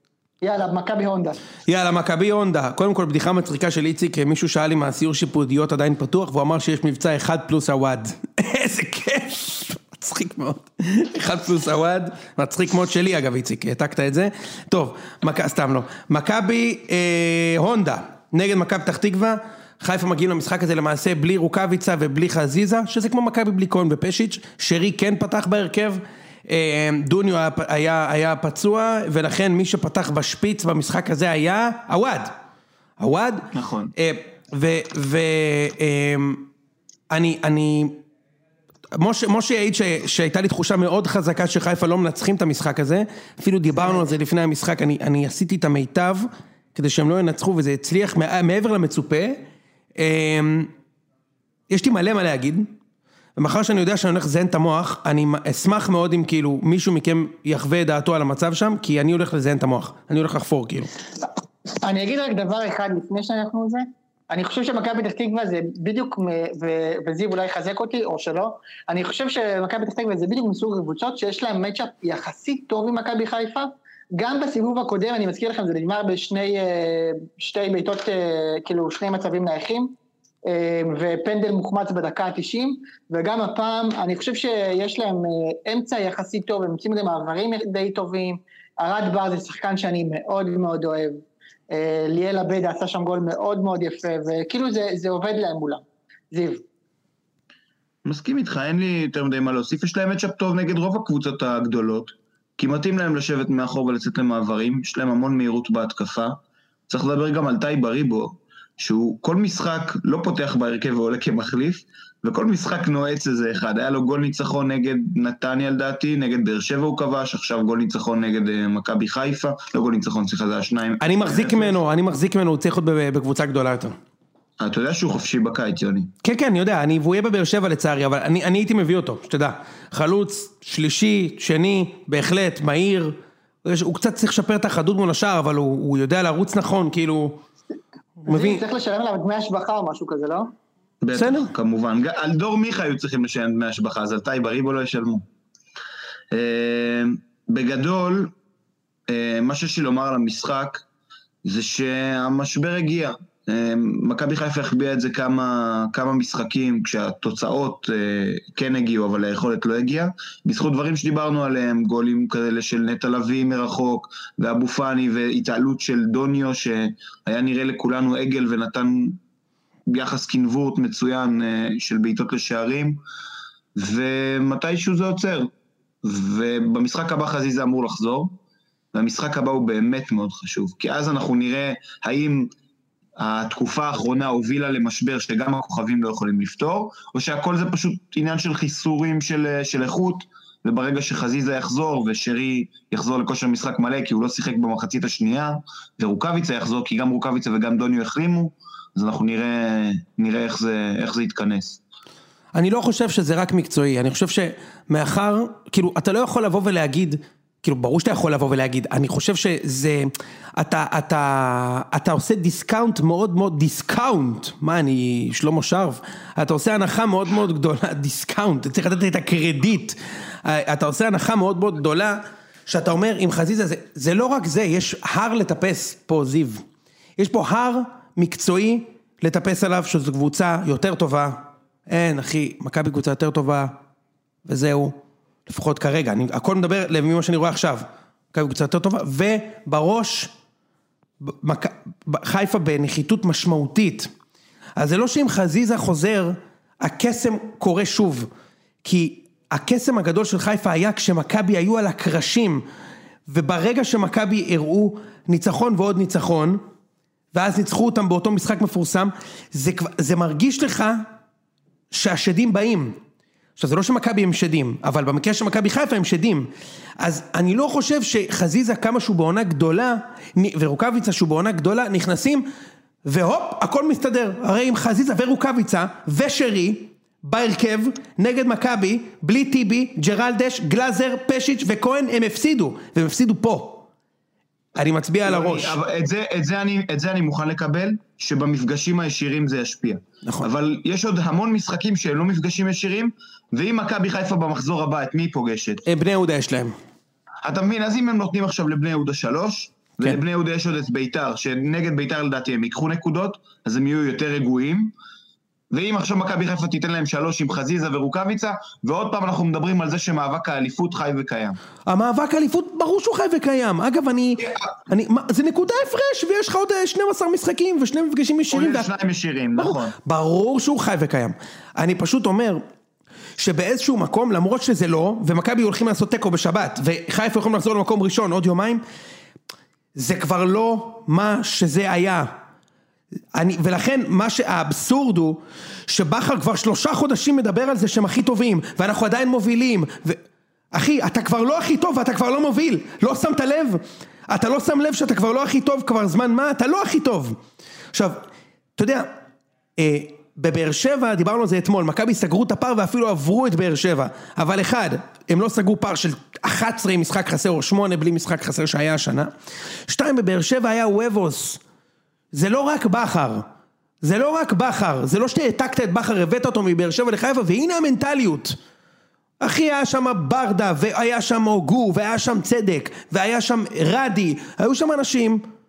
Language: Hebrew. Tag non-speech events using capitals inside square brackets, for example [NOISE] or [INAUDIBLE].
יאללה, מכבי הונדה. יאללה, מכבי הונדה. קודם כל, בדיחה מצחיקה של איציק, מישהו שאל אם הסיור שיפודיות עדיין פתוח, והוא אמר שיש מבצע אחד פלוס הוואד. [LAUGHS] איזה כיף. מצחיק מאוד. אחד פלוס הוואד, מצחיק מאוד שלי אגב איציק, העתקת את זה. טוב, מק... סתם לא. מכבי אה, הונדה, נגד מכבי פתח תקווה. חיפה מגיעים למשחק הזה למעשה בלי רוקאביצה ובלי חזיזה, שזה כמו מכבי בלי כהן ופשיץ', שרי כן פתח בהרכב, אה, דוניו היה, היה, היה פצוע, ולכן מי שפתח בשפיץ במשחק הזה היה עווד. עווד. נכון. אה, ואני, אני, משה, משה העיד ש, שהייתה לי תחושה מאוד חזקה שחיפה לא מנצחים את המשחק הזה, אפילו דיברנו על זה לפני המשחק, אני, אני עשיתי את המיטב כדי שהם לא ינצחו וזה הצליח מע- מעבר למצופה. אמ, יש לי מלא מה להגיד, ומאחר שאני יודע שאני הולך לזיין את המוח, אני אשמח מאוד אם כאילו מישהו מכם יחווה את דעתו על המצב שם, כי אני הולך לזיין את המוח, אני הולך לחפור כאילו. אני אגיד רק דבר אחד לפני שאנחנו זה. אני חושב שמכבי פתח תקווה זה בדיוק, וזיו אולי יחזק אותי, או שלא, אני חושב שמכבי פתח תקווה זה בדיוק מסוג הקבוצות שיש להם מצ'אפ יחסית טוב עם מכבי חיפה. גם בסיבוב הקודם, אני מזכיר לכם, זה נגמר בשני אה, שתי בעיטות, אה, כאילו שני מצבים נייחים, אה, ופנדל מוחמץ בדקה ה-90, וגם הפעם, אני חושב שיש להם אמצע יחסית טוב, הם יוצאים למעברים די טובים, ארד בר זה שחקן שאני מאוד מאוד אוהב. ליאל עבדה עשה שם גול מאוד מאוד יפה, וכאילו זה, זה עובד להם מולם. זיו. מסכים איתך, אין לי יותר מדי מה להוסיף. יש להם מצ'אפ טוב נגד רוב הקבוצות הגדולות, כי מתאים להם לשבת מאחור ולצאת למעברים, יש להם המון מהירות בהתקפה. צריך לדבר גם על טי בריבו, שהוא כל משחק לא פותח בהרכב ועולה כמחליף, וכל משחק נועץ איזה אחד. היה לו גול ניצחון נגד נתניה לדעתי, נגד באר שבע הוא כבש, עכשיו גול ניצחון נגד אה, מכבי חיפה, לא גול ניצחון, סליחה, זה השניים. אני מחזיק ממנו, אני מחזיק ממנו, הוא צריך להיות בקבוצה גדולה יותר. אתה יודע שהוא חופשי בקיץ, יוני. כן, כן, אני יודע, אני, והוא יהיה בבאר שבע לצערי, אבל אני, אני הייתי מביא אותו, שתדע. חלוץ, שלישי, שני, בהחלט, מהיר. הוא קצת צריך לשפר את החדות מול השער, אבל הוא, הוא יודע לרוץ נכון, כאילו... הוא מבין, צריך לשלם עליו דמי השבחה או משהו כזה, לא? בסדר. בטח, כמובן. על דור מיכה היו צריכים לשלם דמי השבחה, אז על טי בריבו לא ישלמו. אה, בגדול, אה, מה שיש לי לומר על המשחק, זה שהמשבר הגיע. אה, מכבי חיפה החביאה את זה כמה, כמה משחקים, כשהתוצאות אה, כן הגיעו, אבל היכולת לא הגיעה. בזכות דברים שדיברנו עליהם, גולים כאלה של נטע לביא מרחוק, ואבו פאני, והתעלות של דוניו, שהיה נראה לכולנו עגל ונתן יחס קנבורט מצוין אה, של בעיטות לשערים, ומתישהו זה עוצר. ובמשחק הבא חזיזה אמור לחזור, והמשחק הבא הוא באמת מאוד חשוב, כי אז אנחנו נראה האם התקופה האחרונה הובילה למשבר שגם הכוכבים לא יכולים לפתור, או שהכל זה פשוט עניין של חיסורים של, של איכות, וברגע שחזיזה יחזור ושרי יחזור לכושר משחק מלא, כי הוא לא שיחק במחצית השנייה, ורוקאביצה יחזור, כי גם רוקאביצה וגם דוניו החרימו, אז אנחנו נראה, נראה איך, זה, איך זה יתכנס. אני לא חושב שזה רק מקצועי, אני חושב שמאחר, כאילו, אתה לא יכול לבוא ולהגיד, כאילו, ברור שאתה יכול לבוא ולהגיד, אני חושב שזה, אתה, אתה, אתה עושה דיסקאונט מאוד מאוד, דיסקאונט, מה אני, שלמה שרף, אתה עושה הנחה מאוד מאוד גדולה, דיסקאונט, צריך לתת את הקרדיט, אתה עושה הנחה מאוד מאוד גדולה, שאתה אומר, עם חזיזה, זה, זה לא רק זה, יש הר לטפס פה, זיו, יש פה הר מקצועי לטפס עליו, שזו קבוצה יותר טובה, אין, אחי, מכבי קבוצה יותר טובה, וזהו, לפחות כרגע, אני, הכל מדבר ממה שאני רואה עכשיו, מכבי קבוצה יותר טובה, ובראש. חיפה בנחיתות משמעותית. אז זה לא שאם חזיזה חוזר, הקסם קורה שוב, כי הקסם הגדול של חיפה היה כשמכבי היו על הקרשים, וברגע שמכבי הראו ניצחון ועוד ניצחון, ואז ניצחו אותם באותו משחק מפורסם, זה, זה מרגיש לך שהשדים באים. עכשיו זה לא שמכבי הם שדים, אבל במקרה של מכבי חיפה הם שדים. אז אני לא חושב שחזיזה כמה שהוא בעונה גדולה, ורוקאביצה שהוא בעונה גדולה, נכנסים, והופ, הכל מסתדר. הרי עם חזיזה ורוקאביצה ושרי, בהרכב, נגד מכבי, בלי טיבי, ג'רלדש, גלאזר, פשיץ' וכהן, הם הפסידו, והם הפסידו פה. אני מצביע על הראש. את זה, את, זה אני, את זה אני מוכן לקבל, שבמפגשים הישירים זה ישפיע. נכון. אבל יש עוד המון משחקים שהם לא מפגשים ישירים, ואם מכבי חיפה במחזור הבא, את מי היא פוגשת? בני יהודה יש להם. אתה מבין, אז אם הם נותנים עכשיו לבני יהודה שלוש, כן. ולבני יהודה יש עוד את ביתר, שנגד ביתר לדעתי הם ייקחו נקודות, אז הם יהיו יותר רגועים. ואם עכשיו מכבי חיפה תיתן להם שלוש עם חזיזה ורוקאביצה, ועוד פעם אנחנו מדברים על זה שמאבק האליפות חי וקיים. המאבק האליפות ברור שהוא חי וקיים. אגב, אני... אני מה, זה נקודה הפרש, ויש לך עוד 12 משחקים ושני מפגשים ישירים. כולל שניים ישירים, נכון. ברור שהוא חי וקיים. אני פשוט אומר... שבאיזשהו מקום, למרות שזה לא, ומכבי הולכים לעשות תיקו בשבת, וחיפה יכולים לחזור למקום ראשון עוד יומיים, זה כבר לא מה שזה היה. אני, ולכן מה שהאבסורד הוא שבכר כבר שלושה חודשים מדבר על זה שהם הכי טובים ואנחנו עדיין מובילים ו... אחי אתה כבר לא הכי טוב ואתה כבר לא מוביל לא שמת לב? אתה לא שם לב שאתה כבר לא הכי טוב כבר זמן מה? אתה לא הכי טוב עכשיו אתה יודע אה, בבאר שבע, דיברנו על זה אתמול, מכבי סגרו את הפער ואפילו עברו את באר שבע. אבל אחד, הם לא סגרו פער של 11 עם משחק חסר או 8 בלי משחק חסר שהיה השנה. שתיים, בבאר שבע היה וובוס. זה לא רק בכר. זה לא רק בכר. זה לא שהעתקת את בכר, הבאת אותו מבאר שבע לחיפה, והנה המנטליות. אחי, היה שם ברדה, והיה שם הוגו, והיה שם צדק, והיה שם רדי, היו שם אנשים,